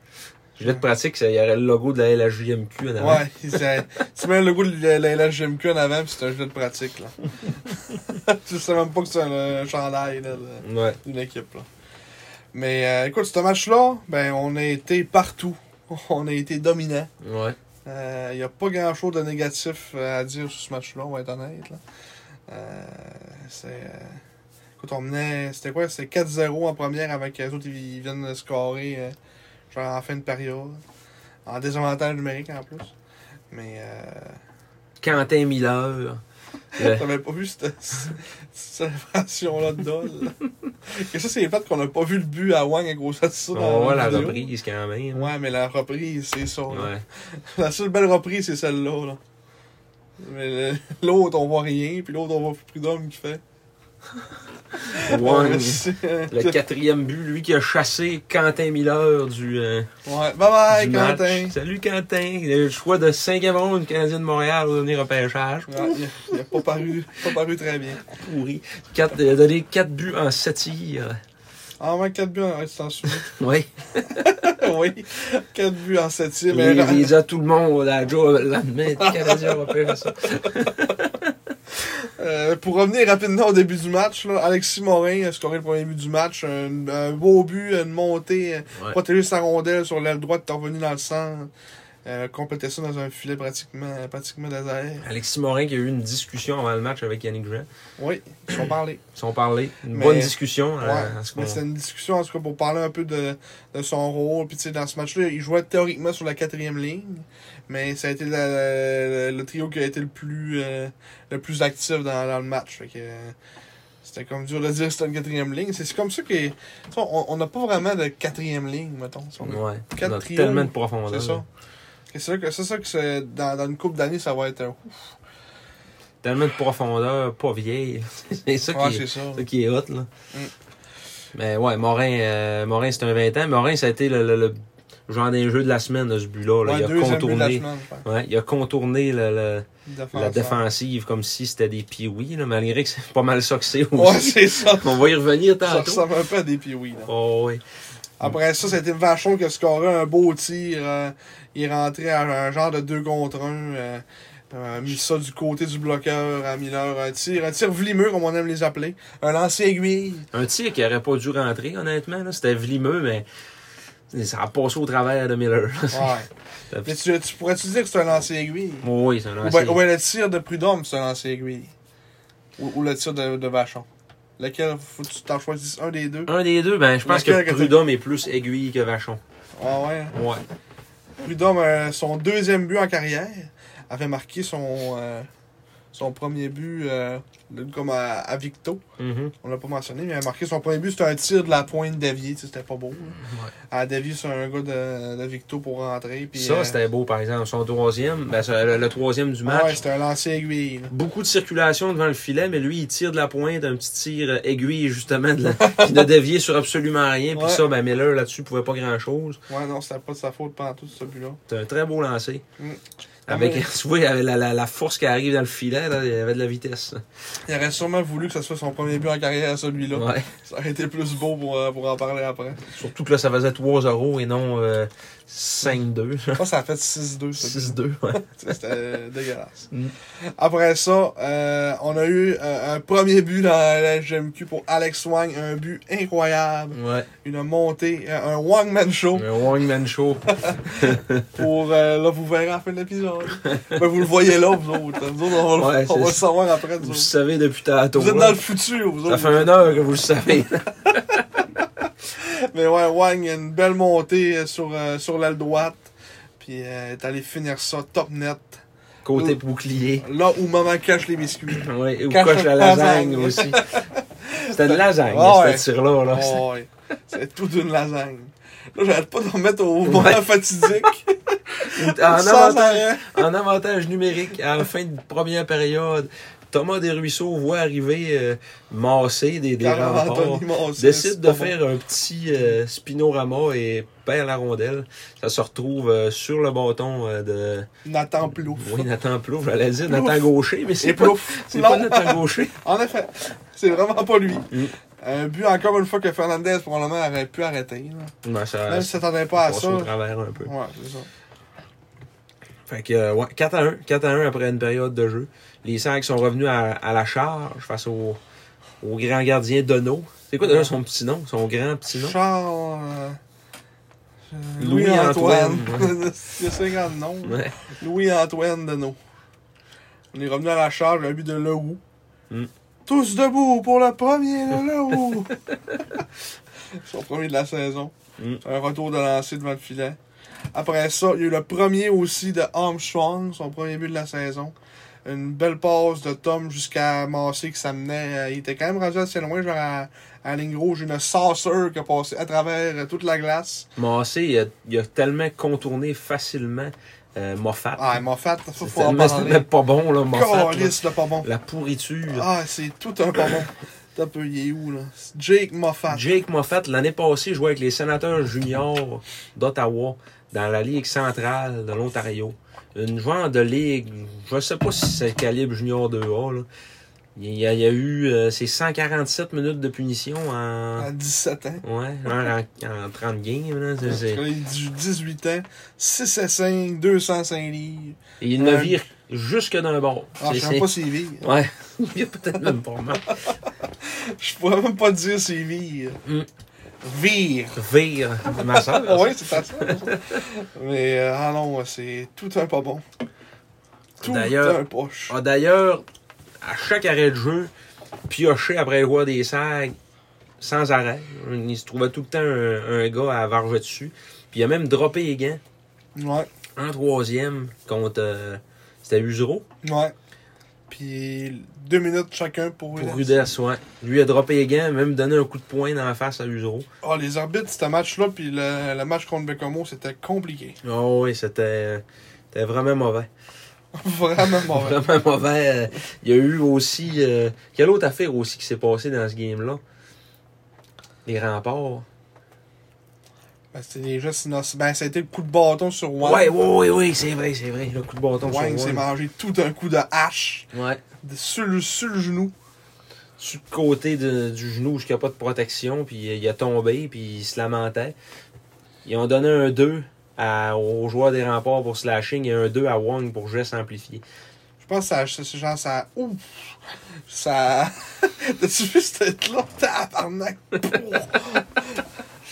Je vais te pratique, ça, il y aurait le logo de la LHJMQ en avant. Ouais, c'est c'est même le logo de la la LHJMQ en avant, puis c'est un gilet de pratique. là. je sais même pas que c'est un, un chandail. Là, de- Ouais. d'une équipe. Là. Mais euh, écoute, ce match-là, ben, on a été partout. On a été dominant. Ouais. Il n'y a pas grand-chose de négatif euh, à dire sur ce match-là, on va être honnête. là. Euh, c'est, euh, écoute, on menait. C'était quoi C'était 4-0 en première avec les autres, ils ils viennent de euh, scorer euh, genre en fin de période. En désavantage numérique en plus. Mais euh, Quentin Miller. Le- t'avais pas vu cette, cette célébration-là de Dole. Et ça, c'est le fait qu'on n'a pas vu le but à Wang et Grossat ça on voit la vidéo. reprise quand même. Ouais, mais la reprise, c'est ça. là. Ouais. La seule belle reprise, c'est celle-là. Là. Mais le- l'autre, on voit rien, puis l'autre, on voit Prudhomme qui fait. Wang. Ouais, c'est- Le quatrième but, lui qui a chassé Quentin Miller du, euh, Ouais, bye bye, du match. Quentin. Salut Quentin. Il a eu le choix de 5e ronde du Canadien de Montréal au dernier repêchage. Ouais, il, a, il a pas paru, pas paru très bien. Pourri. Quatre- il a donné 4 buts en 7 tirs. En moins 4 Ah, buts en extension. Oui. oui, 4 buts en 7 Il mais il les a tout le monde à Joe le lendemain. Le Canadien repêche ça. euh, pour revenir rapidement au début du match, là, Alexis Morin a scoré le premier but du match. Un, un beau but, une montée, Ouais. protéger sa rondelle sur l'aile droite, revenu dans le centre. Euh, compléter ça dans un filet pratiquement, pratiquement désert. Alexis Morin qui a eu une discussion avant le match avec Yannick Jean. Oui, ils sont parlés. Ils se sont parlé. Une Mais- bonne discussion. Ouais, euh, à ce mais qu'on- c'était une discussion en tout cas pour parler un peu de, de son rôle. Puis tu sais, dans ce match-là, il jouait théoriquement sur la quatrième ligne, mais ça a été la- la- le trio qui a été le plus euh, le plus actif dans, dans le match. Fait que, euh, c'était comme dur de dire que c'était une quatrième ligne. C'est c'est comme ça que tu sais, on on n'a pas vraiment de quatrième ligne, mettons. Si on a- Ouais. quatre On a trios, tellement de profondeur. C'est ça. Et C'est ça que c'est ça que c'est- dans, dans une couple d'années, ça va être euh, un ouf. Tellement de profondeur, pas vieille. c'est ça Ouais, qui est- c'est ça. C'est ça qui est hot, là. Mm. Mais ouais, Morin, euh, Morin c'est un 20 ans. Morin, ça a été le, le- le genre d'un jeu de la semaine, de ce but-là. là. Ouais, il a deuxième but de la contourné. semaine, je pense. Ouais, il a contourné le- le- la Défenseur. défensive comme si c'était des piouis, là, malgré que c'est pas mal ça que c'est Ouais, aussi. c'est ça. On va y revenir Ça tantôt. ressemble un peu à des piouis, là. Oh, ouais. Après ça, c'était Vachon qui a scoré un beau tir. euh, il est rentré à un genre de 2 contre 1. a mis ça du côté du bloqueur à Miller. Un tir, un tir vlimeux, comme on aime les appeler. Un lancer aiguille. Un tir qui aurait pas dû rentrer, honnêtement. là. C'était vlimeux, mais ça a passé au travers de Miller. là. Ouais. Mais tu, tu pourrais-tu dire que c'est un lancer aiguille? Oh, oui, c'est un Ou lancer. ben, ouais, le tir de Prud'homme, c'est un lancer aiguille. Ou, ou le tir de, de Vachon. Lequel, faut que tu t'en choisisses un des deux. Un des deux, ben, je pense que Laquelle que t'as- Prudhomme est plus aiguille que Vachon. Ah ouais. Ouais. Prud'homme, euh, son deuxième but en carrière, avait marqué son, euh, son premier but euh, comme à, à Victo. Mhm. On l'a pas mentionné, mais il a marqué son premier but. C'était un tir de la pointe d'avier. tu sais, C'était pas beau. hein. Ouais. À A dévié sur un gars de, de Victo pour rentrer. Puis, Ça, euh, c'était beau, par exemple. Son troisième, ben, ça, le, le troisième du match. ouais, c'était un lancer aiguille. là. Beaucoup de circulation devant le filet, mais lui, il tire de la pointe, un petit tir euh, aiguille, justement, de la, qui ne dévié sur absolument rien. Puis Ouais. ça, ben, Miller, là-dessus, pouvait pas grand-chose. Ouais, non, c'était pas de sa faute pendant tout ce but-là. C'est un très beau lancer. Mm. Avec, Ah tu vois, avec la, la- la force qui arrive dans le filet, là, il y avait de la vitesse. Il aurait sûrement voulu que ce soit son premier but en carrière à celui-là. Ouais. Ça aurait été plus beau pour, euh, pour en parler après. Surtout que là, ça faisait 3 euros et non euh, 5-2. Je pense que ça a fait 6-2. ce but-là. 6-2, ouais. C'était dégueulasse. Mm. Après ça, euh, on a eu euh, un premier but dans la GMQ pour Alex Wang, un but incroyable, Ouais. une montée, euh, un Wang Man Show Un one-man show. pour euh, là vous verrez à la fin de l'épisode. ben, vous le voyez là, vous autres. Nous autres, on, va Ouais, le- on c'est va ça. le savoir après. Vous, Vous autres. savez depuis tantôt. Vous êtes là. dans le futur, vous Ça autres. fait un heure que vous le savez. Mais ouais, Wang, il y a une belle montée euh, sur, euh, sur l'aile droite. Puis euh, est allé finir ça top net. Côté Ouh. bouclier. Là où maman cache les biscuits. Ouais, et ou Cache coche la la lasagne lasagne. aussi. C'était de la lasagne, Ah ce ouais. tir-là. Là. Oh, ouais. C'est toute une lasagne. Là, j'arrête pas de remettre au moment fatidique. Ou- En, sans avantage, arrêt. en avantage numérique, à la fin de première période, Thomas Desruisseaux voit arriver euh, Massé des, des Carl remparts. Anthony Massé, c'est Décide de pas faire un petit euh, spinorama et perd la rondelle. Ça se retrouve euh, sur le bâton euh, de bon. Nathan Plouf. oui, Nathan Plouf, j'allais dire Plouf. Nathan Gaucher, mais Et c'est pas, Plouf. c'est pas Non, Nathan Gaucher. en effet, c'est vraiment pas lui. Mm. Un but encore une fois que Fernandez probablement aurait pu arrêter. là. Non, Ben, ça, Même si s'attendait Ben, pas à passe ça. au Ouais, travers un peu. c'est ça. Fait que, euh, ouais, 4 à 1. 4 à 1 après une période de jeu. Les Sags sont revenus à, à la charge face au, au grand gardien Dono. C'est quoi déjà son petit nom? Son grand petit nom? Charles. euh, euh, Louis-Antoine. Louis-Antoine. c'est ça grand nom. Ouais. Louis-Antoine Deneau. On est revenu à la charge, un but de Lehoux. Mm. Tous debout pour le premier de Lehoux! Son premier de la saison. Mm. Un retour de lancer devant le filet. Après ça, il y a eu le premier aussi de Armstrong, son premier but de la saison. Une belle passe de Tom jusqu'à Massé qui s'amenait. euh, Il était quand même rendu assez loin, genre à, à la ligne rouge, une saucer qui a passé à travers euh, toute la glace. Massé, il a, il a tellement contourné facilement euh, Moffat. Ah, Moffat, ça, faut c'est en tellement, c'est parler. tellement pas bon, là, Moffat. là. Calisse, le pas bon. La pourriture. Ah, c'est tout un pas bon. T'as un peu, il est où, là? C'est Jake Moffat. Jake Moffat, l'année passée, jouait avec les sénateurs juniors d'Ottawa dans la Ligue centrale de l'Ontario. Une genre de ligue, je sais pas si c'est le calibre junior 2A. Là. Il, y a, il y a eu euh, ses 147 minutes de punition en, À 17 ans. ouais, en, en- en 30 games. Là, C'est- c'est- Il a 18 ans, 6 à 5, 205 livres. et il ne vire jusque d'un bord. euh, Ah, je C'est- sais même pas s'il vit. c'est- Ouais, il y a peut-être même pas mal. Je pourrais même pas dire s'il vit. Mm. Vire. Ah Vire, ma soeur. Oui, c'est ça. Mais, euh, ah non, c'est tout un pas bon. Tout D'ailleurs- un poche. a d'ailleurs, à chaque arrêt de jeu, pioché après le roi des sacs, sans arrêt. Il se trouvait tout le temps un, un gars à varger dessus. Puis il a même droppé les gants Ouais, en troisième contre. euh, c'était Usereau ouais. Puis, deux minutes chacun pour... pour Rudess, ouais. Lui a droppé les gants, même donné un coup de poing dans la face à Usereau. Ah, les arbitres, c'était match-là, puis le, le match contre Bécomo, c'était compliqué. Oh oui, c'était. C'était vraiment mauvais. Vraiment mauvais. Vraiment mauvais. Euh, Il y a eu aussi. euh, quelle autre affaire aussi qui s'est passée dans ce game-là? Les remparts. Ben, c'était des gestes innocents. Ben, c'était le coup de bâton sur Wang. Ouais, ouais, ouais, ouais, c'est vrai, c'est vrai. Le coup de bâton sur Wang s'est Wang. mangé tout un coup de hache Ouais. de- sur le, sur le genou. Sur le côté de- du genou où il n'y a pas de protection, puis euh, il a tombé, puis il se lamentait. Ils ont donné un 2 à, aux joueurs des remparts pour slashing et un 2 à Wang pour geste amplifié. Je pense que ça, c'est c'est genre ça. Ouf! Ça. T'as-tu vu cette tête-là? Tabarnak! Pouh!